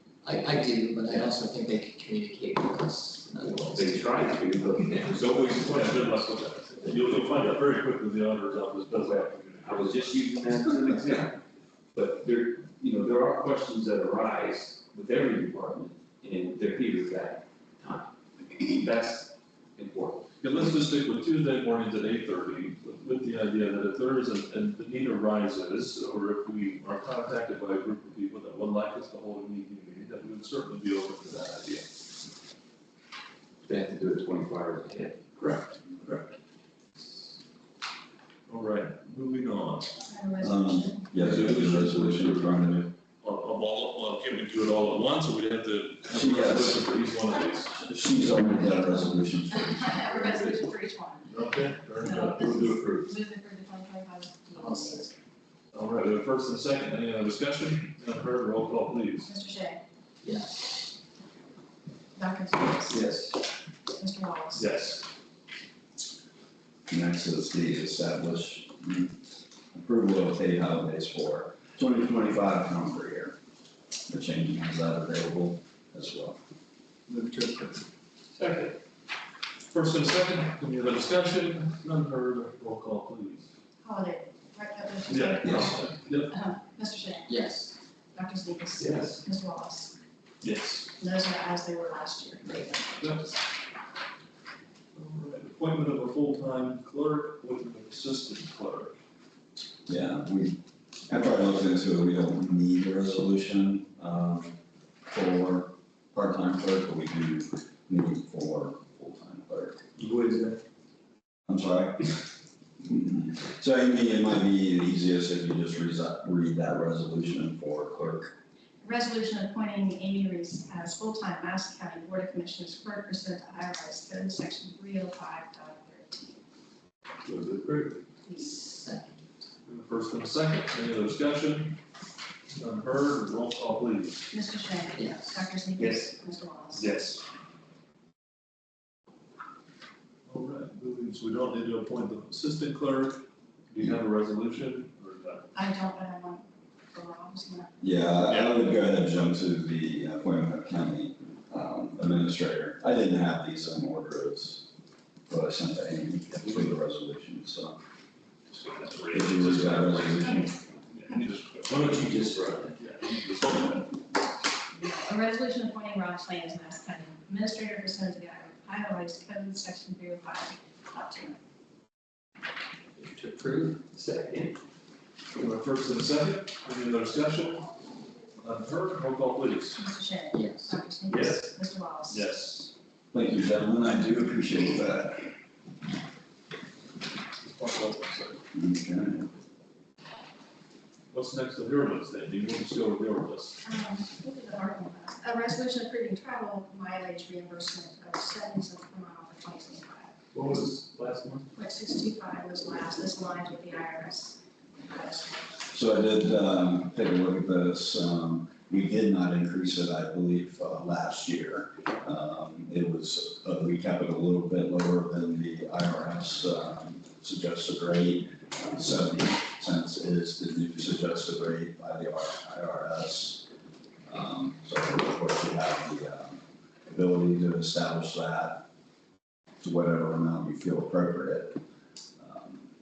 I, I do, but I also think they can communicate with us in other ways. They try to, but there's always question. You'll, you'll find out very quickly the auditor's office does that. I was just using that as an example. But there, you know, there are questions that arise with every department, and they're here at that time. That's important. Yeah, let's just stick with Tuesday mornings at eight thirty, with the idea that if there is, a- and the need arises, or if we are contacted by a group of people that would like us to hold a meeting, that we would certainly be open to that idea. They have to do it twenty-four hours ahead. Correct, correct. All right, moving on. Um, Yeah, so it's a resolution in front of you. Of, of all, well, can we do it all at once, or we'd have to have a Yes. resolution for each one of these? She's already got a resolution. A resolution for each one. Okay, very No. good. Move to approve. Move it for the twenty twenty-five. I'll say- All right, we have first and second, any other discussion? None heard, roll call please. Mr. Shea. Yes, Dr. Seuss. Yes. Mr. Wallace. Yes. Next is the establish approval of paid holidays for twenty twenty-five calendar year. The change is that available as well. Second. First and second, any other discussion? None heard, roll call please. Holiday. Right, that was- Yes. Yep, Mr. Shea. yes, Dr. Seuss. Yes. Mr. Wallace. yes. And Those are as they were last year. Yep. All right, appointment of a full-time clerk with an assistant clerk. Yeah, we, after I looked into it, we don't need a resolution, um, for part-time clerk, but we do need for full-time clerk. You would, uh, I'm sorry. So I mean, it might be the easiest if you just resi- read that resolution for clerk. Resolution appointing Amy Reese as full-time Madison County Board of Commissioners clerk pursuant to IRS code section three oh five dot thirteen. Move to approve. second, First and second, any other discussion? None heard, roll call please. Mr. Shea. yes. Dr. Seuss. Yes. Mr. Wallace. Yes. All right, moving, so we don't need to appoint the assistant clerk. Do you have a resolution or not? I don't, but I want the Rob's gonna Yeah, I would go ahead and jump to the appointment of county um, administrator. I didn't have these in order, it's what I sent to Amy for the resolution, so. If you read that resolution, why don't you just run it? A resolution appointing Rob Slane as Madison County Administrator pursuant to the Iowa Revised Code, Section 305, Top 2. Move To approve, Second. We have a first and a second, any other discussion? None heard, roll call please. Mr. Shea. yes, Dr. Sneakers. Yes. Mr. Wallace. Yes. thank you, gentlemen, I do appreciate that. Okay. What's next on your list then? Do you want to go with your list? Um, what did the hard one was? A resolution approving travel mileage reimbursement of 70 cents per mile for 2025. What was last one? Point 625 was last, this aligns with the IRS. So I did um, take a look at this. Um, We did not increase it, I believe, uh, last year. Um, It was, uh, we kept it a little bit lower than the IRS um, suggested rate. Um, Seventy cents is the new suggested rate by the IRS. Um, So of course, you have the um, ability to establish that to whatever amount you feel appropriate. Um,